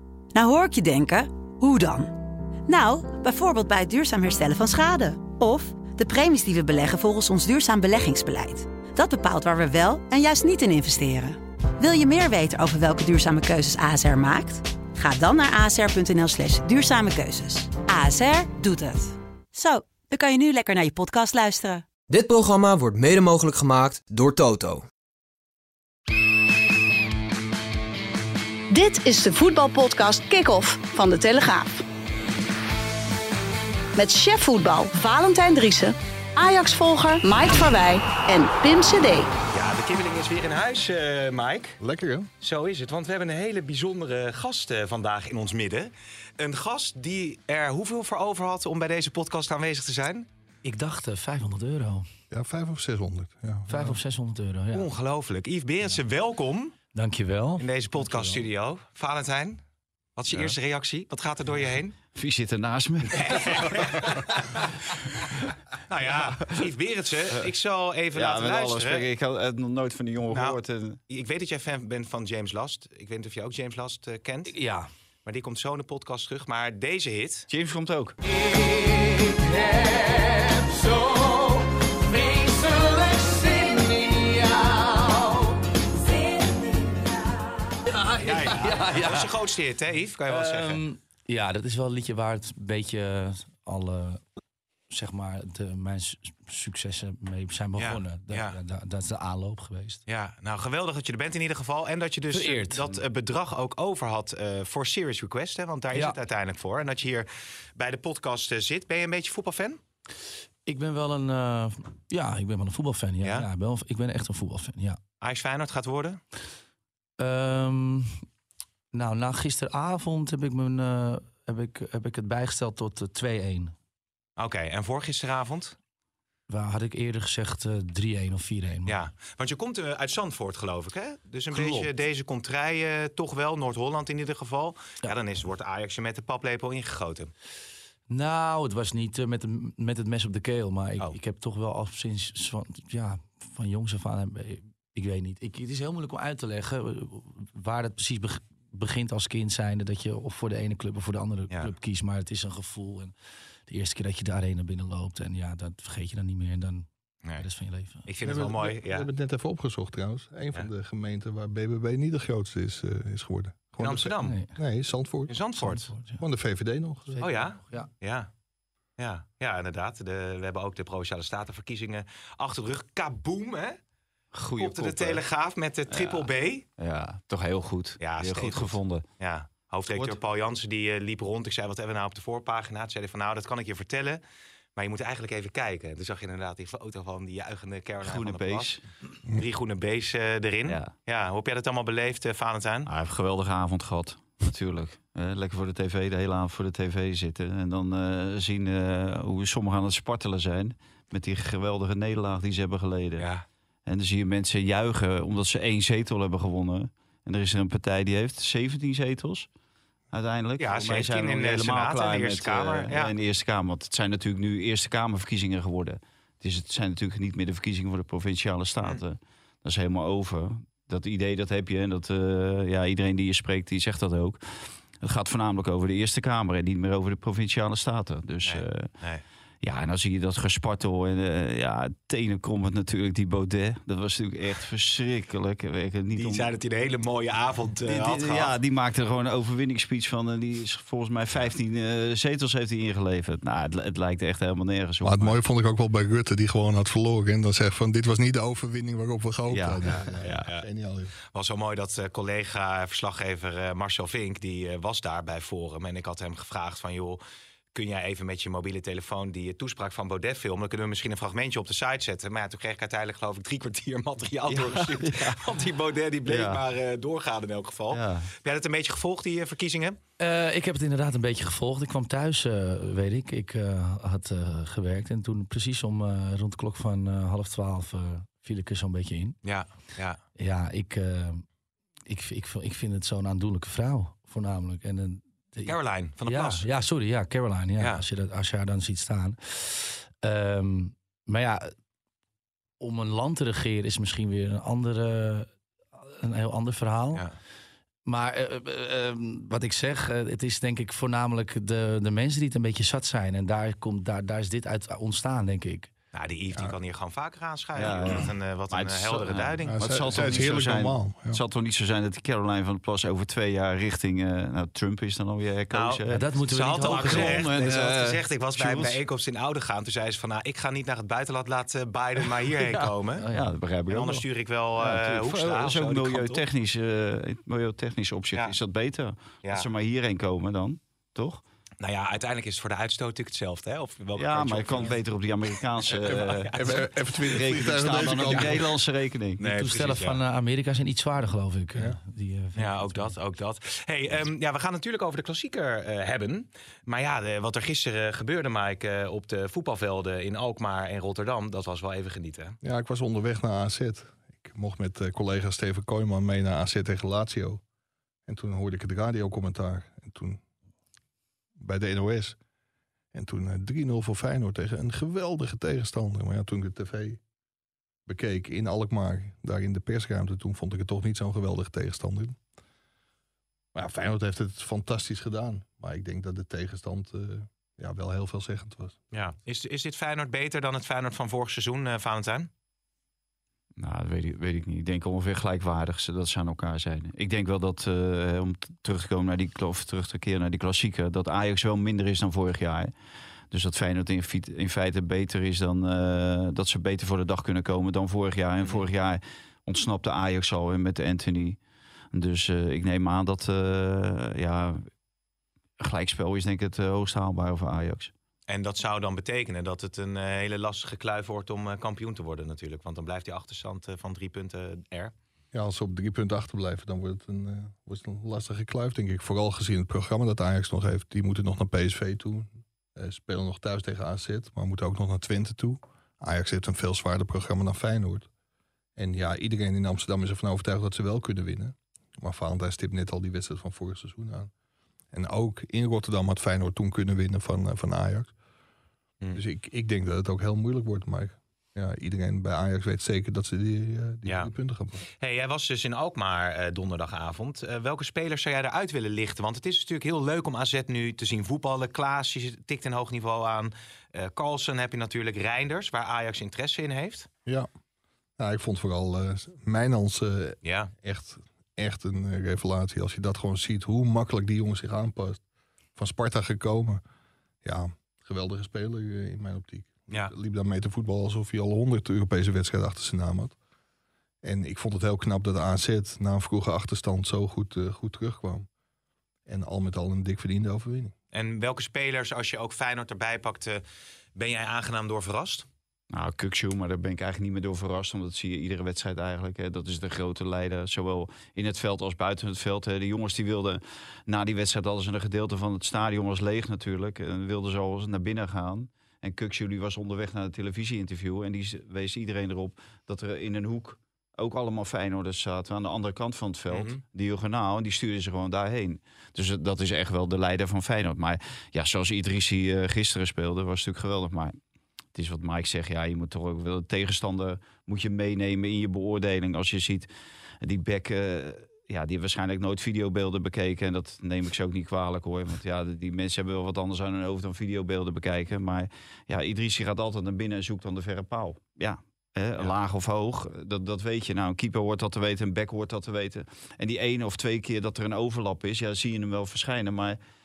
Nou hoor ik je denken, hoe dan? Nou, bijvoorbeeld bij het duurzaam herstellen van schade. Of de premies die we beleggen volgens ons duurzaam beleggingsbeleid. Dat bepaalt waar we wel en juist niet in investeren. Wil je meer weten over welke duurzame keuzes ASR maakt? Ga dan naar asr.nl slash duurzame keuzes. ASR doet het. Zo, dan kan je nu lekker naar je podcast luisteren. Dit programma wordt mede mogelijk gemaakt door Toto. Dit is de voetbalpodcast Kick-Off van De Telegraaf. Met chef voetbal Valentijn Driessen, Ajax-volger Mike van Wij en Pim CD. Ja, de kibbeling is weer in huis, eh, Mike. Lekker, hè? Zo is het, want we hebben een hele bijzondere gast eh, vandaag in ons midden. Een gast die er hoeveel voor over had om bij deze podcast aanwezig te zijn? Ik dacht eh, 500 euro. Ja, vijf of 600. Ja. 5 Oh. of 600 euro, ja. Ongelooflijk. Yves Berendsen, welkom Dankjewel. in deze podcaststudio. Valentijn, wat is je eerste reactie? Wat gaat er door je heen? Wie zit er naast me? Nou ja, Yves Berendsen, ik zal even laten met alle luisteren. respect. Ik had het nog nooit van die jongen Nou, gehoord. En, Ik weet dat jij fan bent van James Last. Ik weet niet of je ook James Last eh, kent. Ja. Maar die komt zo in de podcast terug. Maar deze hit, James komt ook. dat is je grootste hit, hè Yves? Kan je wel zeggen. Ehm, ja, dat is wel een liedje waar het een beetje alle, zeg maar, de, mijn su- successen mee zijn begonnen. Da- ja. da- da- dat is de aanloop geweest. Ja, nou geweldig dat je er bent in ieder geval. En dat je dus Vereerd. dat eh, bedrag ook over had eh, voor Serious Request. Hè, want daar is Ja. het uiteindelijk voor. En dat je hier bij de podcast eh, zit. Ben je een beetje voetbalfan? Ik ben wel een, eh, ja, ik ben wel een voetbalfan. Ja, Ja? ja? ik, ben wel- ik ben echt een voetbalfan, ja. Ajax Feyenoord gaat worden? Ehm, nou, na gisteravond heb ik, mijn, eh, heb ik, heb ik het bijgesteld tot eh, 2-1. Oké, en voor gisteravond? Waar had ik eerder gezegd eh, 3-1 of 4-1. maar- Ja, want je komt eh, uit Zandvoort geloof ik hè? Dus een Klopt. beetje deze contrij eh, toch wel. Noord-Holland in ieder geval. Ja, dan is, wordt Ajax je met de paplepel ingegoten. Nou, het was niet eh, met, de- met het mes op de keel. Maar ik, Oh. ik heb toch wel al sinds van, ja, van jongs af aan... heb- Ik weet niet. Ik, het is heel moeilijk om uit te leggen eh, waar het precies beg- begint als kind zijnde. Dat je of voor de ene club of voor de andere Ja. club kiest. Maar het is een gevoel. En de eerste keer dat je de arena binnenloopt. En ja, dat vergeet je dan niet meer. En dan de rest van je leven. Ik We vind het wel hebben- mooi. We, we ja. hebben het net even opgezocht trouwens. Een van de gemeenten waar BBB niet de grootste is, eh, is geworden. In de Amsterdam? Nee. V- nee, Zandvoort. In Zandvoort? Zandvoort, ja. Gewoon de VVD nog. Zeker Oh ja? nog, ja. Ja. Ja, ja inderdaad. De, we hebben ook de Provinciale Statenverkiezingen achter de rug. Kaboom, hè? Goeie Kopte de kop, hè? Telegraaf met de triple B. Ja, toch heel goed. Ja, heel steeds goed goed. gevonden. Ja, hoofdredacteur Paul Jansen die eh, liep rond. Ik zei, wat hebben we nou op de voorpagina? Toen zei hij van, nou, dat kan ik je vertellen. Maar je moet eigenlijk even kijken. Toen zag je inderdaad die foto van die juichende Caroline Groene van der Plas. beest. Drie groene B's eh, erin. Ja. Ja. hoe heb jij dat allemaal beleefd, eh, Valentijn? Ah, hij heeft een geweldige avond gehad. Natuurlijk. Eh, lekker voor de tv, de hele avond voor de tv zitten. En dan eh, zien eh, hoe sommigen aan het spartelen zijn. Met die geweldige nederlaag die ze hebben geleden. En dan zie je mensen juichen omdat ze één zetel hebben gewonnen. En er is er een partij die heeft 17 zetels. Uiteindelijk. Ja, Volgens mij 17 we in de helemaal Senaat en de klaar Eerste met, Kamer, eh, ja. En de Eerste Kamer. Want het zijn natuurlijk nu Eerste Kamerverkiezingen geworden. Het, is, het zijn natuurlijk niet meer de verkiezingen voor de provinciale staten. Mm. Dat is helemaal over. Dat idee dat heb je. En dat, eh, ja, iedereen die je spreekt, die zegt dat ook. Het gaat voornamelijk over de Eerste Kamer en niet meer over de provinciale staten. Dus Nee. eh, Nee. ja, en dan zie je dat gespartel en eh ja, tenenkrommend natuurlijk die Baudet. Dat was natuurlijk echt verschrikkelijk. Weet ik, Niet Die om- zei dat hij een hele mooie avond eh, die- die- had gehad. ja, die maakte er gewoon een overwinningsspeech van. En die is volgens mij 15 eh, zetels heeft hij ingeleverd. Nou, het, het lijkt echt helemaal nergens op. Maar het mooie vond ik ook wel bij Rutte, die gewoon had verloren. En dan zegt van, dit was niet de overwinning waarop we gehoopt Ja, hadden. ja, ja. Geniaal, joh. was zo mooi dat eh, collega verslaggever eh, Marcel Vink, die eh, was daar bij Forum. En ik had hem gevraagd van joh, kun jij even met je mobiele telefoon die eh, toespraak van Baudet filmen? Dan kunnen we misschien een fragmentje op de site zetten. Maar ja, toen kreeg ik uiteindelijk geloof ik drie kwartier materiaal doorgestuurd. Want die Baudet die bleef Ja. maar eh, doorgaan in elk geval. Ja. Heb jij dat een beetje gevolgd, die eh, verkiezingen? Eh, ik heb het inderdaad een beetje gevolgd. Ik kwam thuis, eh, weet ik. Ik eh, had eh, gewerkt. En toen precies om eh, rond de klok van eh, half twaalf eh, viel ik er zo'n beetje in. Ja, ja. Ja, ik, eh, ik, ik, ik vind het zo'n aandoenlijke vrouw, voornamelijk. En een, de- Caroline van der ja, Plas. Ja, sorry, ja, Caroline. Ja, Ja. Als, je dat, als je haar dan ziet staan. Ehm, maar ja, om een land te regeren is misschien weer een, andere, een heel ander verhaal. Ja. Maar eh, eh, eh, wat ik zeg, eh, het is denk ik voornamelijk de, de mensen die het een beetje zat zijn. En daar, komt, daar, daar is dit uit ontstaan, denk ik. Nou, die Yves die kan hier gewoon vaker aanschuiven. Ja, joh. ja. Wat een, eh, wat Maar een het is- heldere ja. duiding. Ja, Maar het zij- zal zij toch is niet zo heerlijk zijn- normaal. Ja. Het zal toch niet zo zijn dat die Caroline van der Plas over twee jaar richting... eh, nou, Trump is dan alweer herkozen. Nou, hè? dat moeten we Ze niet had al hopen. gezegd, Macron en, nee, ze had eh, gezegd, ik was bij een Schulz. bijeenkomst in Oude gaan. Toen zei ze van, nou, ik ga niet naar het buitenland, laat eh, Biden maar hierheen komen. Oh, ja, dat begrijp ik En ook anders wel. stuur ik wel Ja, eh natuurlijk. Hoekstra dat of is zo ook die kant op. milieutechnisch, eh, in milieutechnisch opzicht Ja. is dat beter. Ja. Als ze maar hierheen komen dan, toch? Nou ja, uiteindelijk is het voor de uitstoot natuurlijk hetzelfde. Hè? Of welke ja, kant je maar je op kan wil. beter op die Amerikaanse eh, Even, even 20 rekening vliegtuigen staan deze dan kant op op. de Nederlandse rekening. Nee, De toestellen precies, ja. van eh, Amerika zijn iets zwaarder, geloof ik. eh, die, eh, Ja, ook dat, ook dat. Hey, ehm, ja, we gaan natuurlijk over de klassieker eh, hebben. Maar ja, de- wat er gisteren gebeurde, Mike, eh, op de voetbalvelden in Alkmaar en Rotterdam, dat was wel even genieten. hè? Ja, ik was onderweg naar AZ. Ik mocht met eh, collega Steven Kooijman mee naar AZ tegen Lazio. En toen hoorde ik het radiocommentaar. En toen bij de NOS. En toen eh, 3-0 voor Feyenoord tegen een geweldige tegenstander. Maar ja, toen ik de tv bekeek in Alkmaar, daar in de persruimte, toen vond ik het toch niet zo'n geweldige tegenstander. Maar ja, Feyenoord heeft het fantastisch gedaan. Maar ik denk dat de tegenstand eh, ja, wel heel veelzeggend was. Ja. Is, is dit Feyenoord beter dan het Feyenoord van vorig seizoen, eh Valentijn? Nou, dat weet ik, weet ik niet. Ik denk ongeveer gelijkwaardig ze- dat ze aan elkaar zijn. Ik denk wel dat, eh, om t- terug te komen naar die, kla- of terug te keren naar die klassieker, dat Ajax wel minder is dan vorig jaar. Dus dat Feyenoord in, fiet- in feite beter is dan, eh, dat ze beter voor de dag kunnen komen dan vorig jaar. Mm-hmm. En vorig jaar ontsnapte Ajax al met Anthony. Dus eh, ik neem aan dat, eh, ja, gelijkspel is denk ik het eh, hoogst haalbare voor Ajax. En dat zou dan betekenen dat het een eh, hele lastige kluif wordt om eh, kampioen te worden natuurlijk. Want dan blijft die achterstand eh, van drie punten er. Ja, als ze op drie punten achterblijven, dan wordt het een, eh, wordt het een lastige kluif, denk ik. Vooral gezien het programma dat Ajax nog heeft. Die moeten nog naar PSV toe. Eh, spelen nog thuis tegen AZ, maar moeten ook nog naar Twente toe. Ajax heeft een veel zwaarder programma dan Feyenoord. En ja, iedereen in Amsterdam is ervan overtuigd dat ze wel kunnen winnen. Maar Valentijn stipt net al die wedstrijd van vorig seizoen aan. En ook in Rotterdam had Feyenoord toen kunnen winnen van, eh, van Ajax. Hmm. Dus ik, ik denk dat het ook heel moeilijk wordt. Maar ja, iedereen bij Ajax weet zeker dat ze die, eh, die Ja. drie punten gaan pakken. Hey, jij was dus in Alkmaar eh, donderdagavond. Eh, welke spelers zou jij eruit willen lichten? Want het is natuurlijk heel leuk om AZ nu te zien voetballen. Klaas je tikt een hoog niveau aan. Eh Carlsen heb je natuurlijk. Reinders, waar Ajax interesse in heeft. Ja. Nou, ik vond vooral eh Mijnans eh, Ja, echt, echt een eh, revelatie. Als je dat gewoon ziet, hoe makkelijk die jongen zich aanpast. Van Sparta gekomen. Ja, geweldige speler eh, in mijn optiek. ja. Liep daar mee te voetbal alsof hij al honderd Europese wedstrijden achter zijn naam had. En ik vond het heel knap dat AZ na een vroege achterstand zo goed, eh, goed terugkwam. En al met al een dik verdiende overwinning. En welke spelers, als je ook Feyenoord erbij pakt, eh, ben jij aangenaam door verrast? Nou, Kukshoe, maar daar ben ik eigenlijk niet meer door verrast. Omdat zie je iedere wedstrijd eigenlijk. Hè, dat is de grote leider, zowel in het veld als buiten het veld. Hè. De jongens die wilden na die wedstrijd, alles in een gedeelte van het stadion was leeg natuurlijk. En wilden ze al naar binnen gaan. En Kukshoe die was onderweg naar het televisieinterview. En die z- wees iedereen erop dat er in een hoek ook allemaal Feyenoorders zaten. Aan de andere kant van het veld, Mhm. diagonaal. En die stuurden ze gewoon daarheen. Dus het- dat is echt wel de leider van Feyenoord. Maar ja, zoals Idrissi eh, gisteren speelde, was natuurlijk geweldig. Maar het is wat Mike zegt. Ja, je moet toch ook wel de tegenstander moet je meenemen in je beoordeling. Als je ziet die bek, eh, ja, die heeft waarschijnlijk nooit videobeelden bekeken. En dat neem ik ze ook niet kwalijk hoor. Want ja, die mensen hebben wel wat anders aan hun hoofd dan videobeelden bekijken. Maar ja, Idrissi gaat altijd naar binnen en zoekt dan de verre paal. Ja. Hè, Laag of hoog, dat, dat weet je. Nou, een keeper hoort dat te weten, een bek hoort dat te weten. En die één of twee keer dat er een overlap is, ja, zie je hem wel verschijnen. Maar